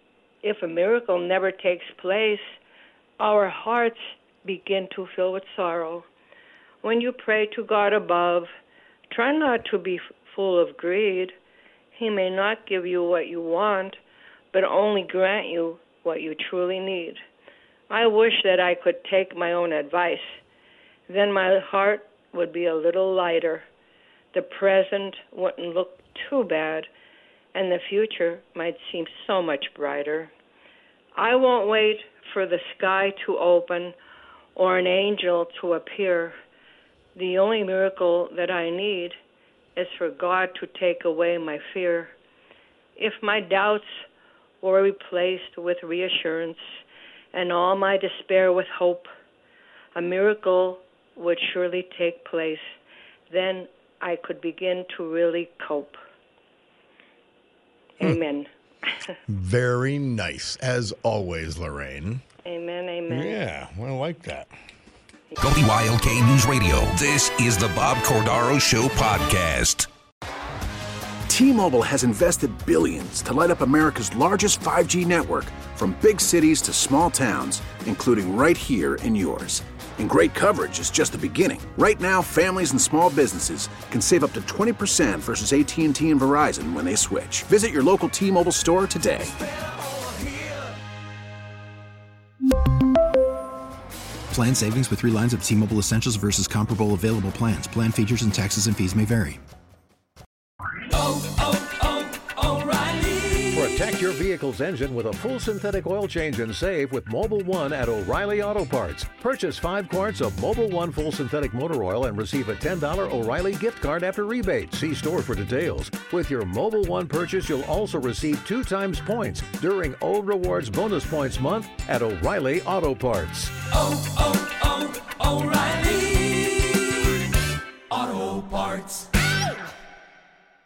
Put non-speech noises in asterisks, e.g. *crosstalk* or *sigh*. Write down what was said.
if a miracle never takes place, our hearts begin to fill with sorrow. When you pray to God above, try not to be full of greed. He may not give you what you want, but only grant you what you truly need. I wish that I could take my own advice. Then my heart would be a little lighter. The present wouldn't look too bad, and the future might seem so much brighter. I won't wait for the sky to open or an angel to appear. The only miracle that I need is for God to take away my fear. If my doubts were replaced with reassurance and all my despair with hope, a miracle would surely take place. Then I could begin to really cope. Hmm. Amen. *laughs* Very nice, as always, Lorraine. Amen. Amen. Yeah, I like that. WILK News Radio. This is the Bob Cordaro Show podcast. T-Mobile has invested billions to light up America's largest 5G network from big cities to small towns, including right here in yours. And great coverage is just the beginning. Right now, families and small businesses can save up to 20% versus AT&T and Verizon when they switch. Visit your local T-Mobile store today. Plan savings with three lines of T Mobile Essentials versus comparable available plans. Plan features and taxes and fees may vary. Protect your vehicle's engine with a full synthetic oil change and save with Mobil One at O'Reilly Auto Parts. Purchase five quarts of Mobil One full synthetic motor oil and receive a $10 O'Reilly gift card after rebate. See store for details. With your Mobil One purchase, you'll also receive two times points during O Rewards Bonus Points Month at O'Reilly Auto Parts. Oh, oh, oh,